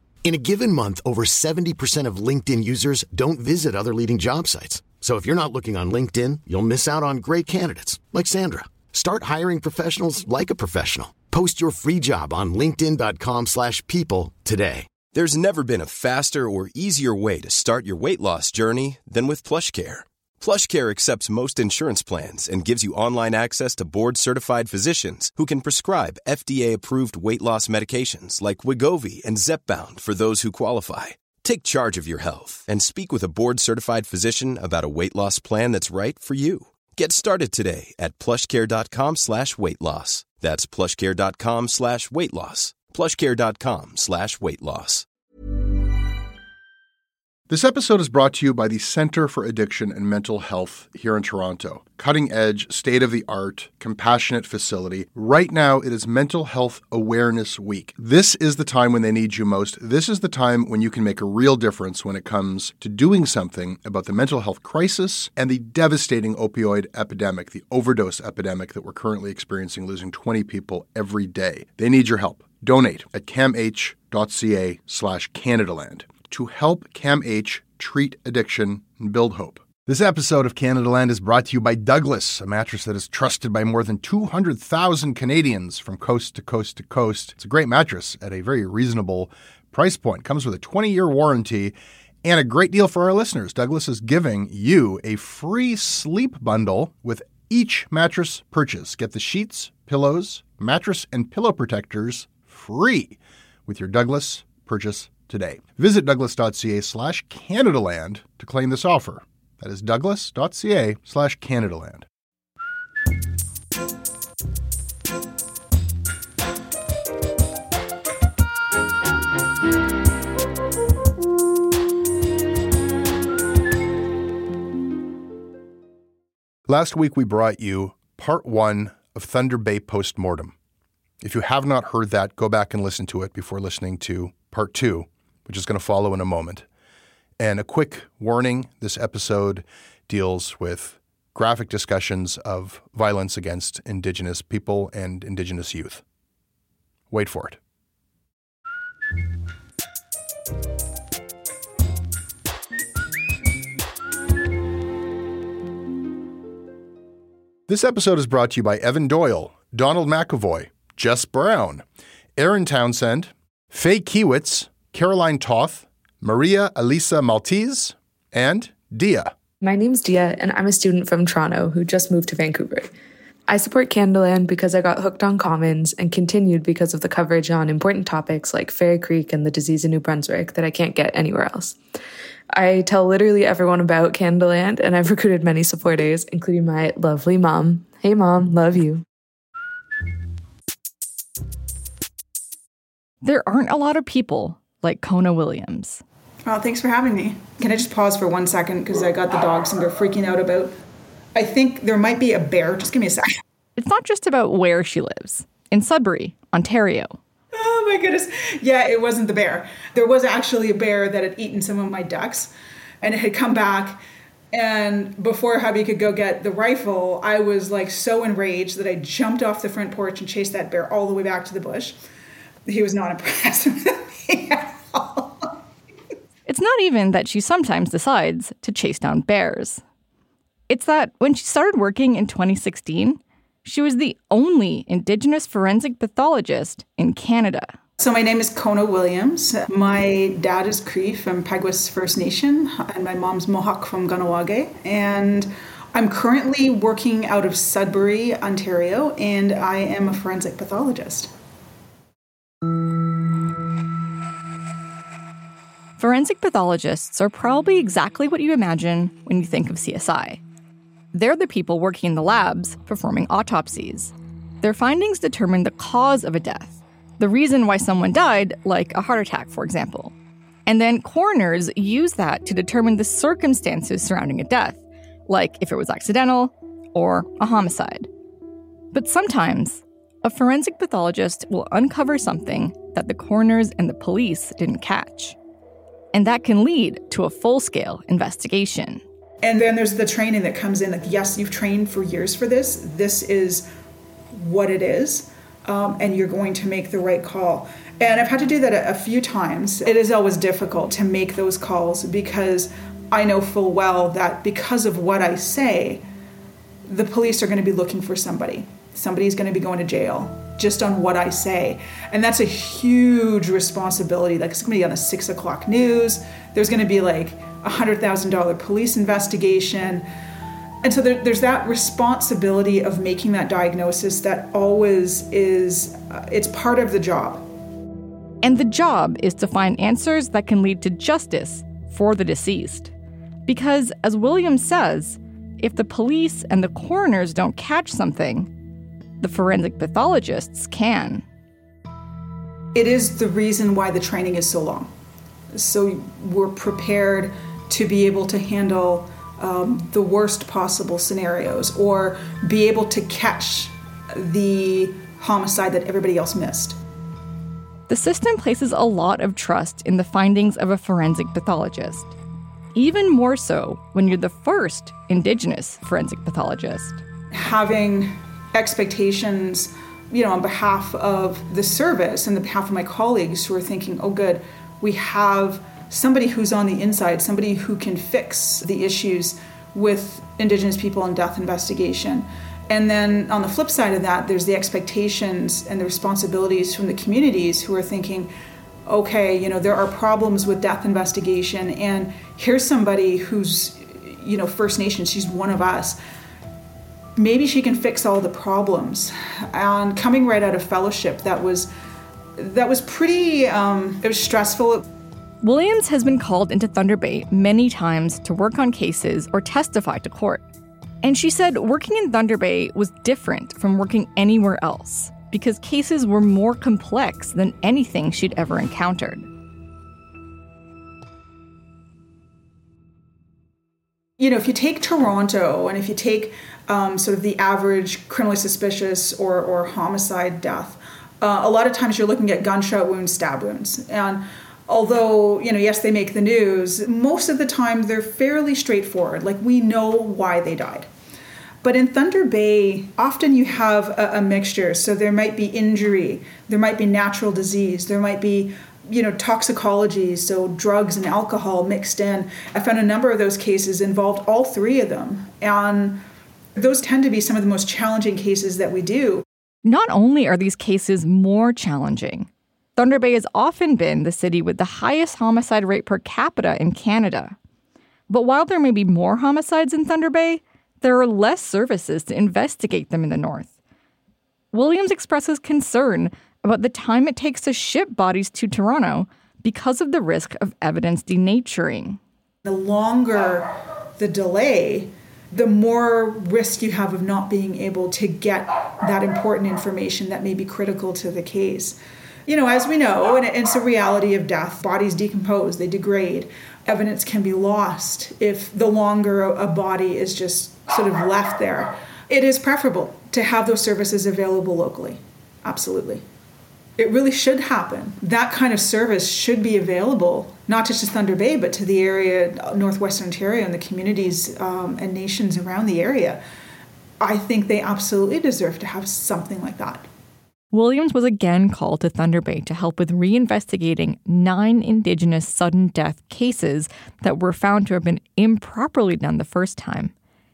In a given month, over 70% of LinkedIn users don't visit other leading job sites. So if you're not looking on LinkedIn, you'll miss out on great candidates like Sandra. Start hiring professionals like a professional. Post your free job on linkedin.com/people today. There's never been a faster or easier way to start your weight loss journey than with PlushCare. PlushCare accepts most insurance plans and gives you online access to board-certified physicians who can prescribe FDA-approved weight loss medications like Wegovy and Zepbound for those who qualify. Take charge of your health and speak with a board-certified physician about a weight loss plan that's right for you. Get started today at plushcare.com slash weight loss. That's plushcare.com slash weight loss. plushcare.com slash weight loss. This episode is brought to you by the Center for Addiction and Mental Health here in Toronto. Cutting edge, state of the art, compassionate facility. Right now, it is Mental Health Awareness Week. This is the time when they need you most. This is the time when you can make a real difference when it comes to doing something about the mental health crisis and the devastating opioid epidemic, the overdose epidemic that we're currently experiencing, losing 20 people every day. They need your help. Donate at camh.ca slash Canadaland to help CAMH treat addiction and build hope. This episode of Canadaland is brought to you by Douglas, a mattress that is trusted by more than 200,000 Canadians from coast to coast to coast. It's a great mattress at a very reasonable price point. Comes with a 20-year warranty and a great deal for our listeners. Douglas is giving you a free sleep bundle with each mattress purchase. Get the sheets, pillows, mattress, and pillow protectors free with your Douglas purchase today. Visit douglas.ca slash Canadaland to claim this offer. That is douglas.ca slash Canadaland. Last week we brought you part one of Thunder Bay Postmortem. If you have not heard that, go back and listen to it before listening to part two, which is going to follow in a moment. And a quick warning this episode deals with graphic discussions of violence against Indigenous people and Indigenous youth. Wait for it. This episode is brought to you by Evan Doyle, Donald McAvoy, Jess Brown, Aaron Townsend, Faye Kiewitz, Caroline Toth, Maria Elisa Maltese, and Dia. My name's Dia, and I'm a student from Toronto who just moved to Vancouver. I support Canadaland because I got hooked on Commons and continued because of the coverage on important topics like Fairy Creek and the disease in New Brunswick that I can't get anywhere else. I tell literally everyone about Canadaland and I've recruited many supporters, including my lovely mom. Hey, mom, love you. There aren't a lot of people like Kona Williams. Oh, thanks for having me. Can I just pause for one second because I got the dogs and they're freaking out about. I think there might be a bear. Just give me a second. It's not just about where she lives in Sudbury, Ontario. Oh my goodness. Yeah, it wasn't the bear. There was actually a bear that had eaten some of my ducks and it had come back. And before hubby could go get the rifle, I was like so enraged that I jumped off the front porch and chased that bear all the way back to the bush. He was not impressed with me at all. It's not even that she sometimes decides to chase down bears. It's that when she started working in 2016, she was the only Indigenous forensic pathologist in Canada. So my name is Kona Williams. My dad is Cree from Peguis First Nation, and my mom's Mohawk from Kahnawake. And I'm currently working out of Sudbury, Ontario, and I am a forensic pathologist. Forensic pathologists are probably exactly what you imagine when you think of CSI. They're the people working in the labs performing autopsies. Their findings determine the cause of a death, the reason why someone died, like a heart attack, for example. And then coroners use that to determine the circumstances surrounding a death, like if it was accidental or a homicide. But sometimes, a forensic pathologist will uncover something that the coroners and the police didn't catch. And that can lead to a full scale investigation. And then there's the training that comes in like, yes, you've trained for years for this. This is what it is. Um, and you're going to make the right call. And I've had to do that a, a few times. It is always difficult to make those calls because I know full well that because of what I say, the police are going to be looking for somebody. Somebody's going to be going to jail just on what I say. And that's a huge responsibility. Like it's to be on the six o'clock news. There's going to be like a $100,000 police investigation. And so there, there's that responsibility of making that diagnosis that always is, uh, it's part of the job. And the job is to find answers that can lead to justice for the deceased. Because, as Williams says, if the police and the coroners don't catch something, the forensic pathologists can. It is the reason why the training is so long. So we're prepared to be able to handle um, the worst possible scenarios or be able to catch the homicide that everybody else missed. The system places a lot of trust in the findings of a forensic pathologist, even more so when you're the first Indigenous forensic pathologist. Having expectations, you know, on behalf of the service and the behalf of my colleagues who are thinking, oh, good, we have somebody who's on the inside, somebody who can fix the issues with Indigenous people in death investigation. And then on the flip side of that, there's the expectations and the responsibilities from the communities who are thinking, okay, you know, there are problems with death investigation, and here's somebody who's, you know, First Nation, she's one of us. Maybe she can fix all the problems. And coming right out of fellowship, that was that was pretty. Um, it was stressful. Williams has been called into Thunder Bay many times to work on cases or testify to court. And she said working in Thunder Bay was different from working anywhere else because cases were more complex than anything she'd ever encountered. You know, if you take Toronto and if you take um, sort of the average criminally suspicious or, or homicide death, uh, a lot of times you're looking at gunshot wounds, stab wounds. And although you know yes they make the news most of the time they're fairly straightforward. Like we know why they died. But in thunder bay often you have a, a, mixture. So there might be injury there might be natural disease there might be you know toxicology so drugs and alcohol mixed in. I found a number of those cases involved all three of them. And those tend to be some of the most challenging cases that we do not only are these cases more challenging Thunder Bay has often been the city with the highest homicide rate per capita in Canada. But while there may be more homicides in Thunder Bay, there are less services to investigate them in the north. Williams expresses concern about the time it takes to ship bodies to Toronto because of the risk of evidence denaturing. The longer the delay, the more risk you have of not being able to get that important information that may be critical to the case you know, as we know, and it's a reality of death, bodies decompose, they degrade. Evidence can be lost if the longer a body is just sort of left there. It is preferable to have those services available locally. Absolutely. It really should happen. That kind of service should be available, not just to Thunder Bay, but to the area, Northwestern Ontario, and the communities um, and nations around the area. I think they absolutely deserve to have something like that. Williams was again called to Thunder Bay to help with reinvestigating nine Indigenous sudden death cases that were found to have been improperly done the first time.